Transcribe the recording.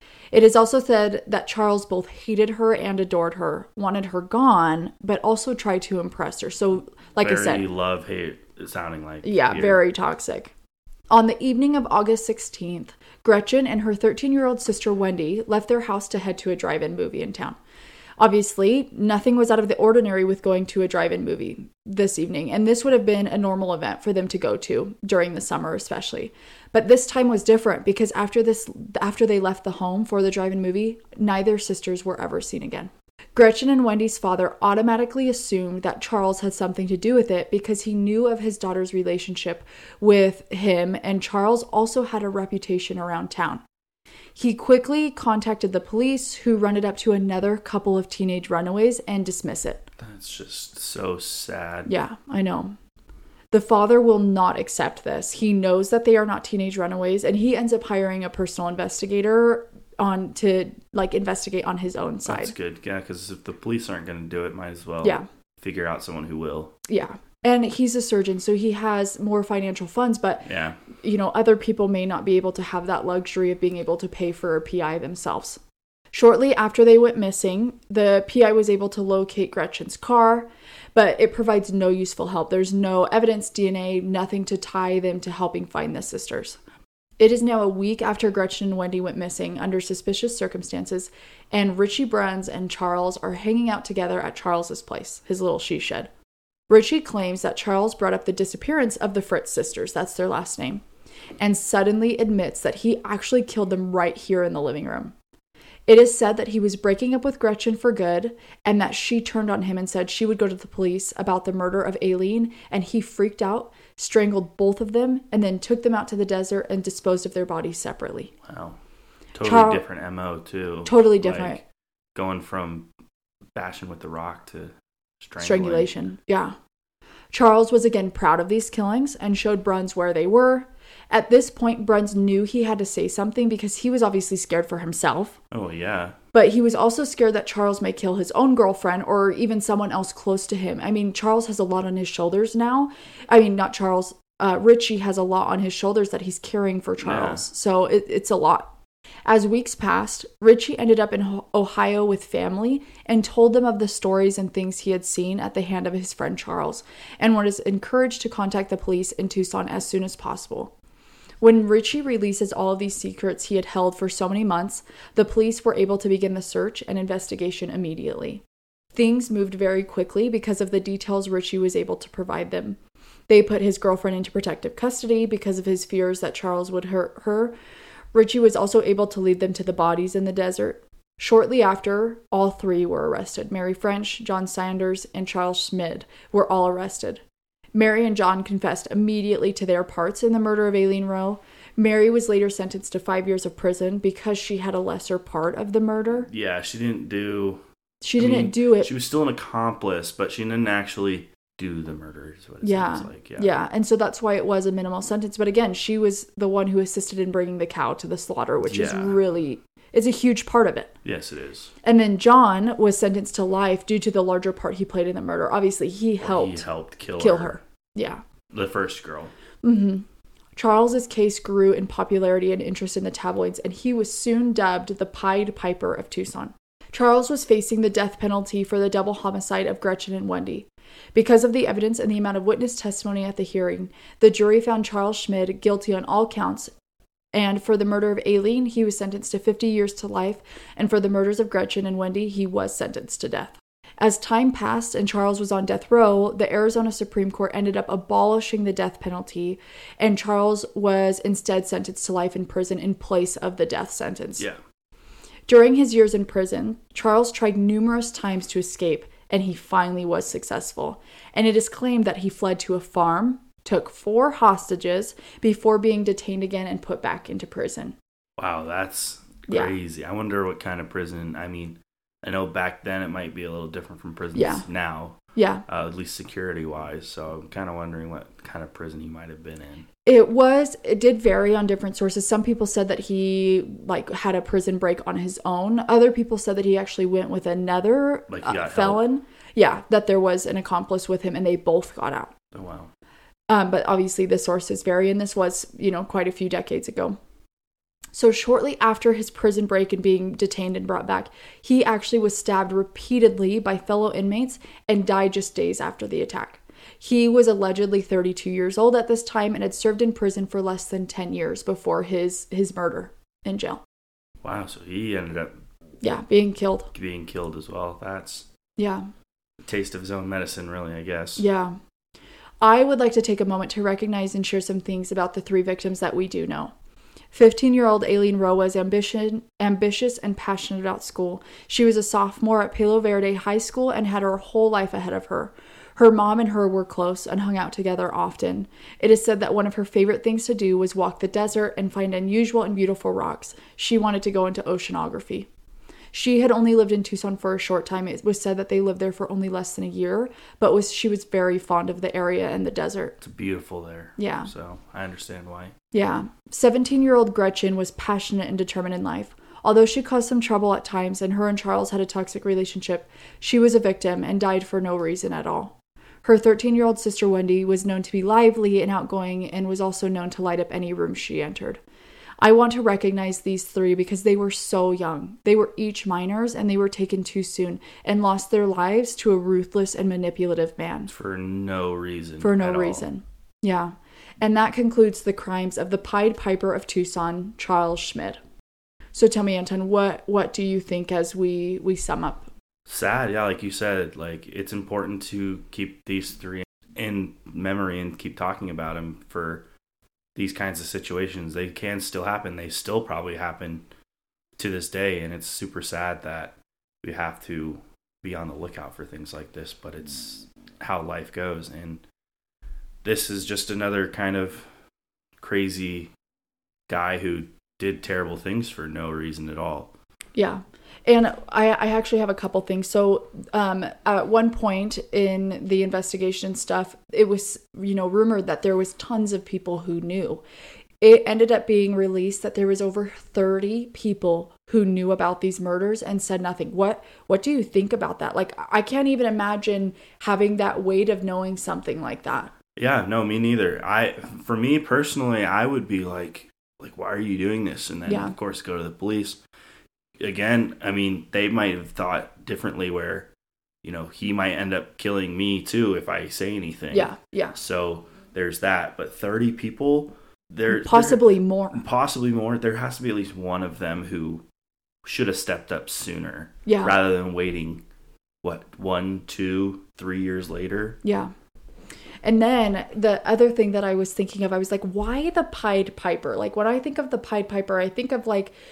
It is also said that Charles both hated her and adored her, wanted her gone, but also tried to impress her. So, like very I said, love hate sounding like yeah, very toxic. On the evening of August 16th, Gretchen and her 13 year old sister Wendy left their house to head to a drive in movie in town. Obviously, nothing was out of the ordinary with going to a drive in movie this evening, and this would have been a normal event for them to go to during the summer, especially. But this time was different because after this after they left the home for the drive-in movie, neither sisters were ever seen again. Gretchen and Wendy's father automatically assumed that Charles had something to do with it because he knew of his daughter's relationship with him, and Charles also had a reputation around town. He quickly contacted the police, who run it up to another couple of teenage runaways and dismiss it. That's just so sad. Yeah, I know. The father will not accept this. He knows that they are not teenage runaways, and he ends up hiring a personal investigator on to like investigate on his own side. That's good, yeah. Because if the police aren't going to do it, might as well yeah figure out someone who will. Yeah, and he's a surgeon, so he has more financial funds. But yeah, you know, other people may not be able to have that luxury of being able to pay for a PI themselves. Shortly after they went missing, the PI was able to locate Gretchen's car, but it provides no useful help. There's no evidence, DNA, nothing to tie them to helping find the sisters. It is now a week after Gretchen and Wendy went missing under suspicious circumstances, and Richie Bruns and Charles are hanging out together at Charles's place, his little she shed. Richie claims that Charles brought up the disappearance of the Fritz sisters, that's their last name, and suddenly admits that he actually killed them right here in the living room. It is said that he was breaking up with Gretchen for good and that she turned on him and said she would go to the police about the murder of Aileen, and he freaked out strangled both of them, and then took them out to the desert and disposed of their bodies separately. Wow. Totally Char- different MO, too. Totally different. Like going from bashing with the rock to strangulation. Yeah. Charles was again proud of these killings and showed Bruns where they were. At this point, Bruns knew he had to say something because he was obviously scared for himself. Oh, yeah. But he was also scared that Charles may kill his own girlfriend or even someone else close to him. I mean, Charles has a lot on his shoulders now. I mean, not Charles, uh, Richie has a lot on his shoulders that he's carrying for Charles. Yeah. So it, it's a lot. As weeks passed, Richie ended up in Ohio with family and told them of the stories and things he had seen at the hand of his friend Charles and was encouraged to contact the police in Tucson as soon as possible. When Richie releases all of these secrets he had held for so many months, the police were able to begin the search and investigation immediately. Things moved very quickly because of the details Richie was able to provide them. They put his girlfriend into protective custody because of his fears that Charles would hurt her, Richie was also able to lead them to the bodies in the desert. Shortly after, all three were arrested. Mary French, John Saunders, and Charles Schmid were all arrested. Mary and John confessed immediately to their parts in the murder of Aileen Rowe. Mary was later sentenced to five years of prison because she had a lesser part of the murder. Yeah, she didn't do. She didn't mean, do it. She was still an accomplice, but she didn't actually do the murder is what it yeah. sounds like. Yeah. Yeah. And so that's why it was a minimal sentence. But again, she was the one who assisted in bringing the cow to the slaughter, which yeah. is really is a huge part of it. Yes, it is. And then John was sentenced to life due to the larger part he played in the murder. Obviously, he helped he helped kill kill her. her. Yeah. The first girl. Mm-hmm. Charles's case grew in popularity and interest in the tabloids, and he was soon dubbed the Pied Piper of Tucson. Charles was facing the death penalty for the double homicide of Gretchen and Wendy. Because of the evidence and the amount of witness testimony at the hearing, the jury found Charles Schmid guilty on all counts. And for the murder of Aileen, he was sentenced to 50 years to life, and for the murders of Gretchen and Wendy, he was sentenced to death. As time passed and Charles was on death row, the Arizona Supreme Court ended up abolishing the death penalty, and Charles was instead sentenced to life in prison in place of the death sentence. Yeah. During his years in prison, Charles tried numerous times to escape, and he finally was successful. And it is claimed that he fled to a farm, took four hostages before being detained again and put back into prison. Wow, that's crazy. Yeah. I wonder what kind of prison. I mean, I know back then it might be a little different from prisons yeah. now. Yeah. Uh, at least security wise. So I'm kind of wondering what kind of prison he might have been in. It was it did vary on different sources. Some people said that he like had a prison break on his own. Other people said that he actually went with another like uh, felon. Help. Yeah, that there was an accomplice with him and they both got out. Oh wow. Um, but obviously the sources vary and this was, you know, quite a few decades ago. So, shortly after his prison break and being detained and brought back, he actually was stabbed repeatedly by fellow inmates and died just days after the attack. He was allegedly 32 years old at this time and had served in prison for less than 10 years before his his murder in jail. Wow, so he ended up yeah, being killed. Being killed as well. That's Yeah. taste of his own medicine really, I guess. Yeah. I would like to take a moment to recognize and share some things about the three victims that we do know. 15 year old Aileen Rowe was ambition, ambitious and passionate about school. She was a sophomore at Palo Verde High School and had her whole life ahead of her. Her mom and her were close and hung out together often. It is said that one of her favorite things to do was walk the desert and find unusual and beautiful rocks. She wanted to go into oceanography. She had only lived in Tucson for a short time. It was said that they lived there for only less than a year, but was she was very fond of the area and the desert. It's beautiful there. Yeah. So I understand why. Yeah. 17 year old Gretchen was passionate and determined in life. Although she caused some trouble at times and her and Charles had a toxic relationship, she was a victim and died for no reason at all. Her 13 year old sister Wendy was known to be lively and outgoing and was also known to light up any room she entered. I want to recognize these three because they were so young. They were each minors and they were taken too soon and lost their lives to a ruthless and manipulative man. For no reason. For no reason. All. Yeah. And that concludes the crimes of the Pied Piper of Tucson, Charles Schmid. So tell me, Anton, what what do you think as we we sum up? Sad. Yeah like you said like it's important to keep these three in memory and keep talking about them for these kinds of situations. They can still happen. They still probably happen to this day and it's super sad that we have to be on the lookout for things like this but it's how life goes and this is just another kind of crazy guy who did terrible things for no reason at all. Yeah and I, I actually have a couple things. So, um, at one point in the investigation stuff, it was, you know, rumored that there was tons of people who knew. It ended up being released that there was over 30 people who knew about these murders and said nothing. What what do you think about that? Like I can't even imagine having that weight of knowing something like that. Yeah, no, me neither. I for me personally, I would be like like why are you doing this? And then Yeah. of course go to the police. Again, I mean, they might have thought differently where, you know, he might end up killing me too if I say anything. Yeah, yeah. So there's that. But 30 people, there Possibly more. possibly more. There has to be at least one of them who should have stepped up sooner Yeah. rather than waiting. What one, two, three years later? Yeah. And then the other thing that I was thinking of, I was like, why the Pied Piper? Like when I think of the Pied Piper, I think of like